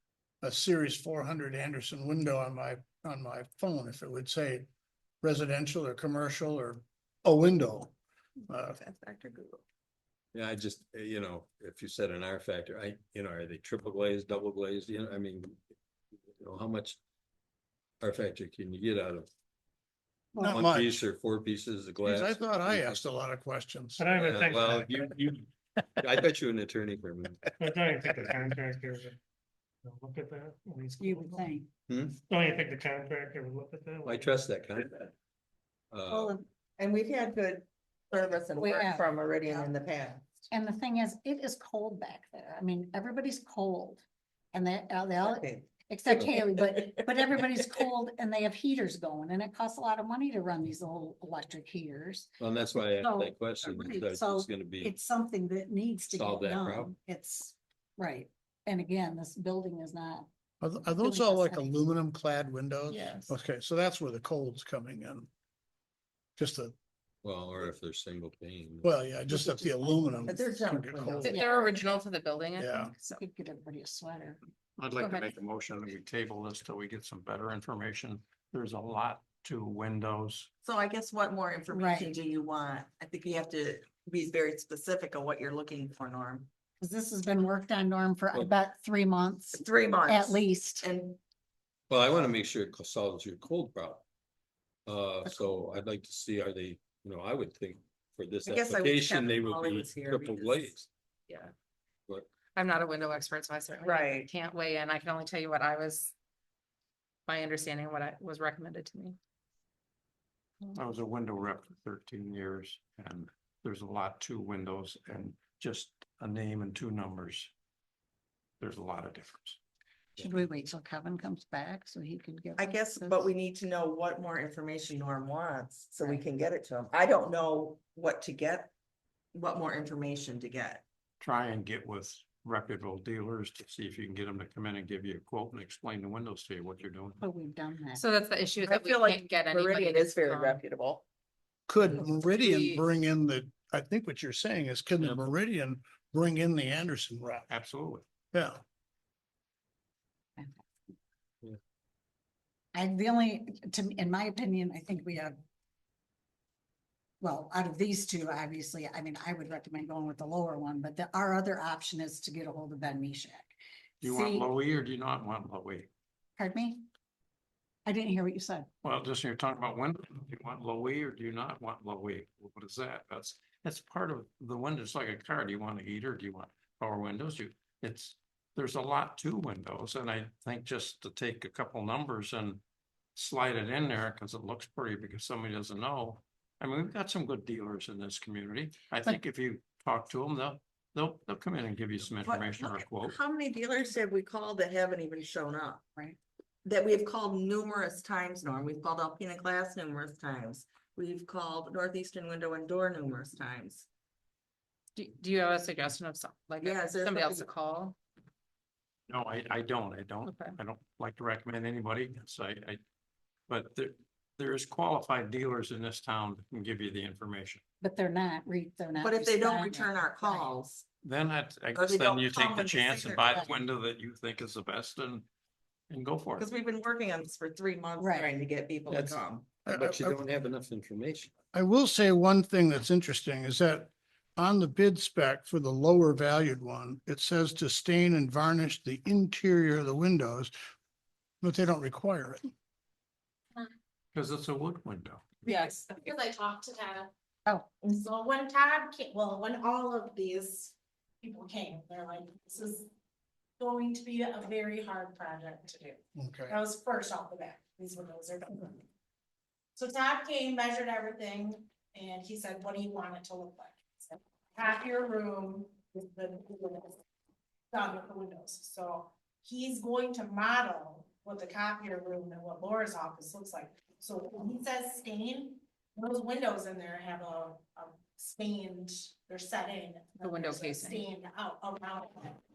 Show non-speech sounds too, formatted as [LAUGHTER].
a Series four hundred Anderson window on my, on my phone, if it would say residential or commercial or a window. Uh, That's Dr. Google. Yeah, I just, uh, you know, if you said an R factor, I, you know, are they triple glazed, double glazed, you know, I mean, you know, how much R factor can you get out of Not one much, piece or four pieces of because glass? I thought I asked a lot of questions. But I would Uh, think, Well, [LAUGHS] that- you, you, I bet you an attorney for a minute. but don't you think the contractor would would look at that? when he's- You would think. Don't you think the contractor would look at that? Oh, I trust that kind Uh, Oh, of. Well, And we've had good service and We work have. from Meridian in the past. And the thing is, it is cold back there. I mean, everybody's cold. And they, uh, they all, Okay. except Haley, but, but everybody's cold and they have heaters going and it costs a lot of money to run these little electric heaters. And that's why I asked So, that question, right, because so it's gonna be, It's something that needs to Solve get that done. problem. It's, right. And again, this building is not, Are, th- are those Really all like fascinating. aluminum clad windows? Yes. Okay, so that's where the cold's coming in. Just the, well, or if they're single pane. well, yeah, just that the aluminum. But there's can junk get windows. cold. Th- They're original to the building, I Yeah. think, so. could get everybody a sweater. I'd like to ahead. make a motion that we table this till we get some better information. There's a lot to windows. So I guess what more information Right. do you want? I think you have to be very specific on what you're looking for, Norm. Cause this has been worked on, Norm, for Well- about three months Three months. at least. And Well, I wanna make sure it solves your cold problem. Uh, so I'd like to see, are they, you know, I would think for this I guess I would application, have they them would while he be was here triple because- glazed. I'm not a window expert, so I certainly Right. can't weigh in. I can only tell you what I was. My understanding, what I was recommended to me. I was a window rep for thirteen years and there's a lot to windows and just a name and two numbers. There's a lot of difference. Should we wait till Kevin comes back so he can get? I guess, but we need to know what more information Norm wants, so we can get it to him. I don't know what to get, what more information to get. Try and get with reputable dealers to see if you can get them to come in and give you a quote and explain the windows to you, what you're doing. But we've done that. So that's the issue is I that we feel like can't get anybody. Meridian to is very come. reputable. Could Meridian we- bring in the, I think what you're saying is, can the Yep. Meridian bring in the Anderson route? Absolutely. Yeah, I, the only, to, me- in my opinion, I think we have. Well, out of these two, obviously, I mean, I would recommend going with the lower one, but the, our other option is to get a hold of Ben Mishak. Do you want See- low E or do you not want low E? Pardon me? I didn't hear what you said. Well, just you're talking about windows, do you want low E or do you not want low E? What is that? That's, that's part of the windows, like a car. Do you want a heater? Do you want power windows? You, it's, there's a lot to windows and I think just to take a couple numbers and slide it in there because it looks pretty because somebody doesn't know. I mean, we've got some good dealers in this community. I think if you talk to them, they'll, they'll, they'll come in and give you some But information or a look, quote. How many dealers have we called that haven't even shown up? Right. That we have called numerous times, Norm. We've called Alpena Glass numerous times. We've called Northeastern Window and Door numerous times. Do do you have a suggestion of some, like, Yeah, is there somebody else to something- call? No, I, I don't, I don't. Okay. I don't like to recommend anybody, so I, I, but there, there is qualified dealers in this town that can give you the information. But they're not, re, they're not. But if they don't responding. return our calls, Then I, I Or guess they then don't you come take the and say chance and they're buy the bad. window that you think is the best and, and go for it. because we've been working on this for three months Right. trying to get people to That's- come. I- But you I- I- don't have enough information. I will say one thing that's interesting is that on the bid spec for the lower valued one, it says to stain and varnish the interior of the windows, but they don't require it. Because it's a wood window. Yes. Because I talked to Todd. Oh. And so when Todd came, well, when all of these people came, they're like, this is going to be a very hard project to do. Okay. That was first off the bat, these windows are done. So Todd came, measured everything, and he said, what do you want it to look like? I said, Half your room with the the windows, done with the windows, so he's going to model what the copier room and what Laura's office looks like. So when he says stain, those windows in there have a, a stained, they're set in. The window There's a casing. Stained out around. it. Uh,